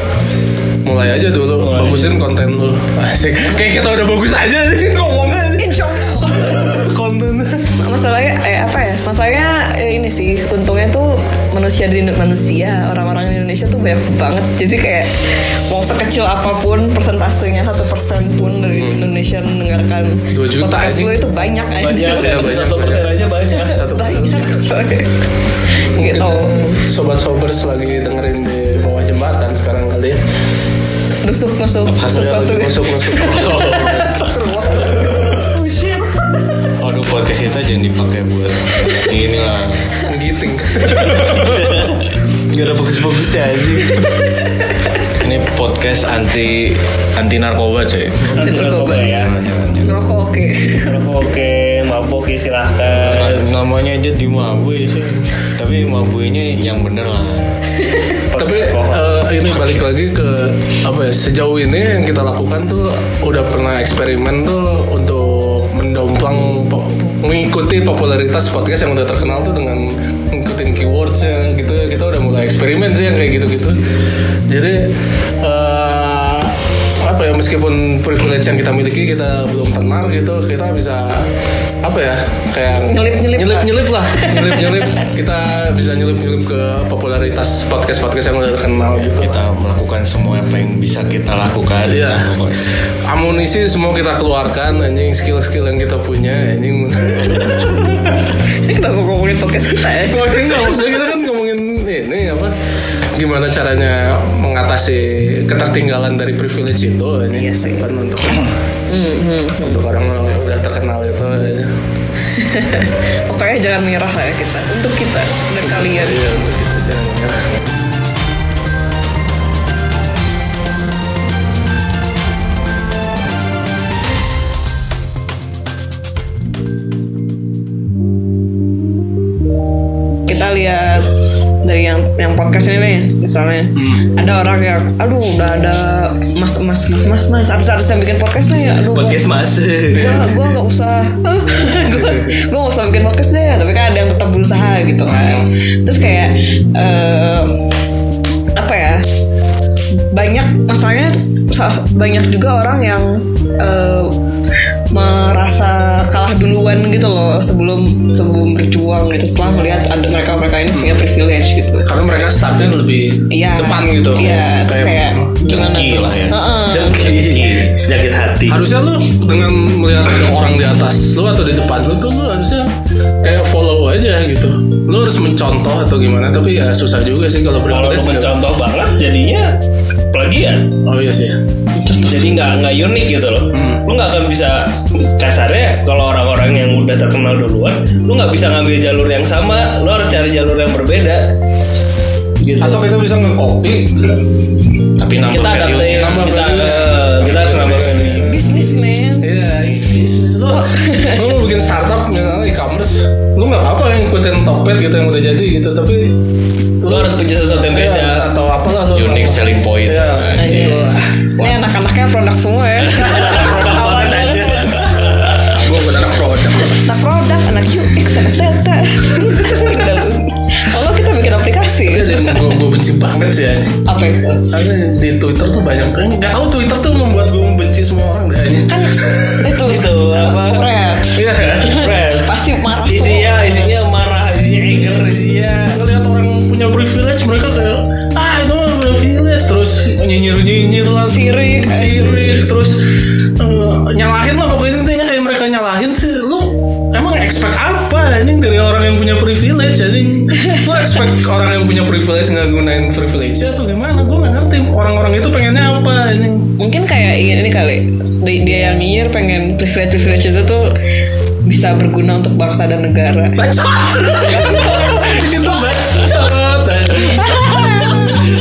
mulai aja dulu bagusin konten lu. Asik. Kayak kita udah bagus aja sih ngomongnya. sih. Insya Allah. Konten. masalahnya eh apa ya masalahnya eh, ini sih untungnya tuh manusia di manusia orang-orang di Indonesia tuh banyak banget jadi kayak mau sekecil apapun persentasenya satu persen pun dari Indonesia mendengarkan Hmm. Dua juta, podcast anjing. lu itu banyak aja banyak Iya, banyak, satu persen aja banyak. Satu banyak coy Mungkin ya. gitu sobat sobers lagi dengerin di bawah jembatan sekarang kali ya. nusuk nusuk sesuatu ya. Masuk masuk. Aduh podcast kita jangan dipakai buat ini lah. Giting. Gak ada bagus-bagusnya aja. Ini podcast anti anti narkoba cuy. Nanti narkoba. ya. Jangan jangan. jangan. ngerokok oke Oke, mabok ya silahkan. Nah, namanya aja di mabui sih. Tapi mabuinya yang bener lah. Tapi eh, ini balik lagi ke apa ya? Sejauh ini yang kita lakukan tuh udah pernah eksperimen tuh untuk mendomplang po- mengikuti popularitas podcast yang udah terkenal tuh dengan ngikutin keywordsnya gitu ya kita udah mulai eksperimen sih yang kayak gitu-gitu jadi eh, apa ya meskipun privilege yang kita miliki kita belum tenar gitu kita bisa apa ya kayak Nyelip-nyelip lah. nyelip lah nyelip nyelip kita bisa nyelip nyelip ke popularitas podcast podcast yang udah terkenal gitu Kita melakukan semua apa yang bisa kita lakukan. Iya. amunisi semua kita keluarkan anjing skill skill yang kita punya anjing ini kenapa ngomongin podcast kita ya ngomongin nggak maksudnya kita kan ngomongin ini apa gimana caranya mengatasi ketertinggalan dari privilege itu ini Iya sih. hmm, kan untuk untuk orang yang udah terkenal itu ya. anjing. pokoknya jangan menyerah lah ya kita untuk kita dan kalian Iya, untuk itu, jangan menyerah. kita lihat dari yang yang podcast ini nih misalnya ada orang yang aduh udah ada mas mas mas mas artis artis yang bikin podcast nih aduh gua- Podcast mas. gua Iya, gua nggak usah gua gua nggak usah bikin podcast deh tapi kan ada yang tetap berusaha gitu Iya. kan terus kayak eh, apa ya banyak masalahnya sa- banyak juga orang yang eh, merasa kalah duluan gitu loh sebelum sebelum berjuang gitu setelah melihat ada mereka mereka ini punya privilege gitu Hmm. karena mereka startnya lebih Iya. depan gitu Iya, terus kayak gimana dengki tuh? lah ya. Heeh. eh, Sakit hati. harusnya lu dengan melihat ada orang di atas lu atau di depan lu tuh lu harusnya kayak follow aja gitu lu harus mencontoh atau gimana tapi ya susah juga sih kalau Kalau lu privilege nggak- mencontoh banget jadinya plagiat. oh iya sih Jadi nggak nggak unik gitu loh. Hmm. Lu nggak akan bisa kasarnya kalau orang-orang yang udah terkenal duluan, lu nggak bisa ngambil jalur yang sama. Lu harus cari jalur yang berbeda. Gitu. atau kita bisa nge-copy Tapi nambah kita ada kita value-nya. Nambah value-nya. eh, kita harus nambah value-nya. Bisnis man. Iya, bisnis lu, lu mau bikin startup misalnya e-commerce, lu nggak apa-apa yang ikutin Tokped gitu yang udah jadi gitu, tapi Lu harus punya sesuatu yang Iya, beda. Nah, atau apalah lu Unique selling point. Iya, gitu lah. Ini anak-anaknya produk semua ya. Produk Awal banget aja. banget. Gue beneran produk. Anak produk, anak UX, anak data. Pusing dah lu. Kalau kita bikin aplikasi, Iya, Gue gue benci banget sih ya. apa ya? Karena di Twitter tuh banyak kan nggak tahu Twitter tuh membuat gue membenci semua orang deh. Kan itu Itu apa? Red. Iya kan? Iya, Friends. Pasti marah semua. Isinya isinya marah, isinya anger, isinya Ngeliat orang punya privilege mereka kayak ah itu mah privilege terus nyinyir nyinyir lah Sirik. sirik terus eh, nyalahin lah pokoknya intinya kayak mereka nyalahin sih lu emang expect apa anjing dari orang yang punya privilege anjing lu expect orang yang punya privilege nggak gunain privilege atau gimana gue nggak ngerti orang-orang itu pengennya apa anjing mungkin kayak ini, ini kali dia, dia yang nyinyir pengen privilege privilege itu tuh bisa berguna untuk bangsa dan negara bacot itu bacot anjing.